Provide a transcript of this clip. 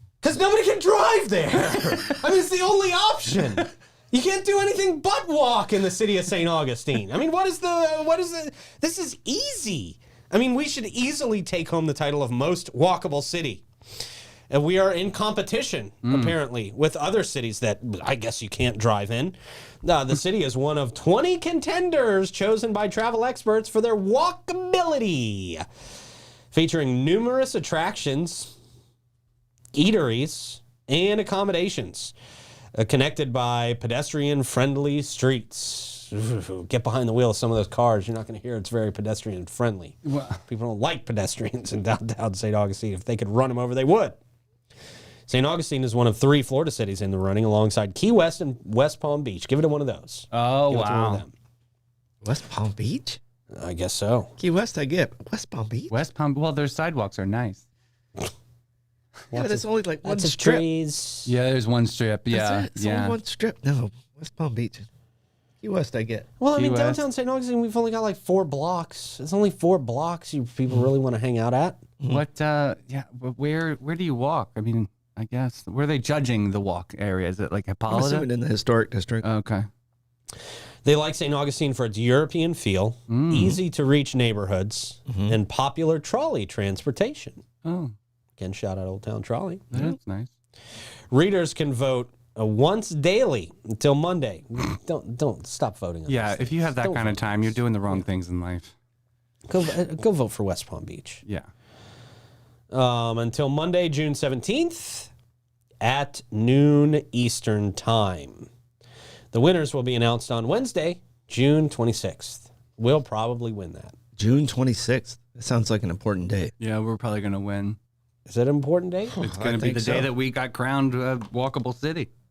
Because nobody can drive there. I mean, it's the only option. You can't do anything but walk in the city of St. Augustine. I mean, what is the, what is the, this is easy. I mean, we should easily take home the title of most walkable city. And we are in competition, apparently, with other cities that I guess you can't drive in. Uh, the city is one of 20 contenders chosen by travel experts for their walkability, featuring numerous attractions, eateries, and accommodations uh, connected by pedestrian friendly streets. Get behind the wheel of some of those cars. You're not going to hear it's very pedestrian friendly. People don't like pedestrians in downtown St. Augustine. If they could run them over, they would. St. Augustine is one of three Florida cities in the running alongside Key West and West Palm Beach. Give it to one of those. Oh Give it to one of wow. them. West Palm Beach? I guess so. Key West, I get. but West Palm Beach? West Palm. Well, their sidewalks are nice. yeah, there's only like one Lots of strip. trees. Yeah, there's one strip. That's Yeah, it. It's only yeah. one strip. No, West Palm Beach. Key West, I get. Well, I Key mean, West. downtown St. Augustine, we've only got like four blocks. It's only four blocks you people Hmm. really want to hang out at. What? Uh, yeah. wh- Where? Where do you walk? I mean, I guess where are they judging the walk area? Is it like I'm assuming Hippolyta? in the historic district. Uh, Okay. They like St. Augustine for its European feel, Mm. easy to reach neighborhoods, Mm-hmm. and popular trolley transportation. Oh, Again, shout out Old Town Trolley. that's nice. Readers can vote uh, once daily until Monday. don't don't stop voting. On Yeah, this. if you have that Don't kind of vote. time, you're doing the wrong things in life. go uh, go vote for West Palm Beach Yeah. um, until Monday, June seventeenth, at noon Eastern time. The winners will be announced on Wednesday, June twenty sixth. We'll probably win that. June 26th. That sounds like an important date. Yeah, we're probably gonna win. Is that an important date? It's gonna be think the so. day that we got crowned uh, walkable city.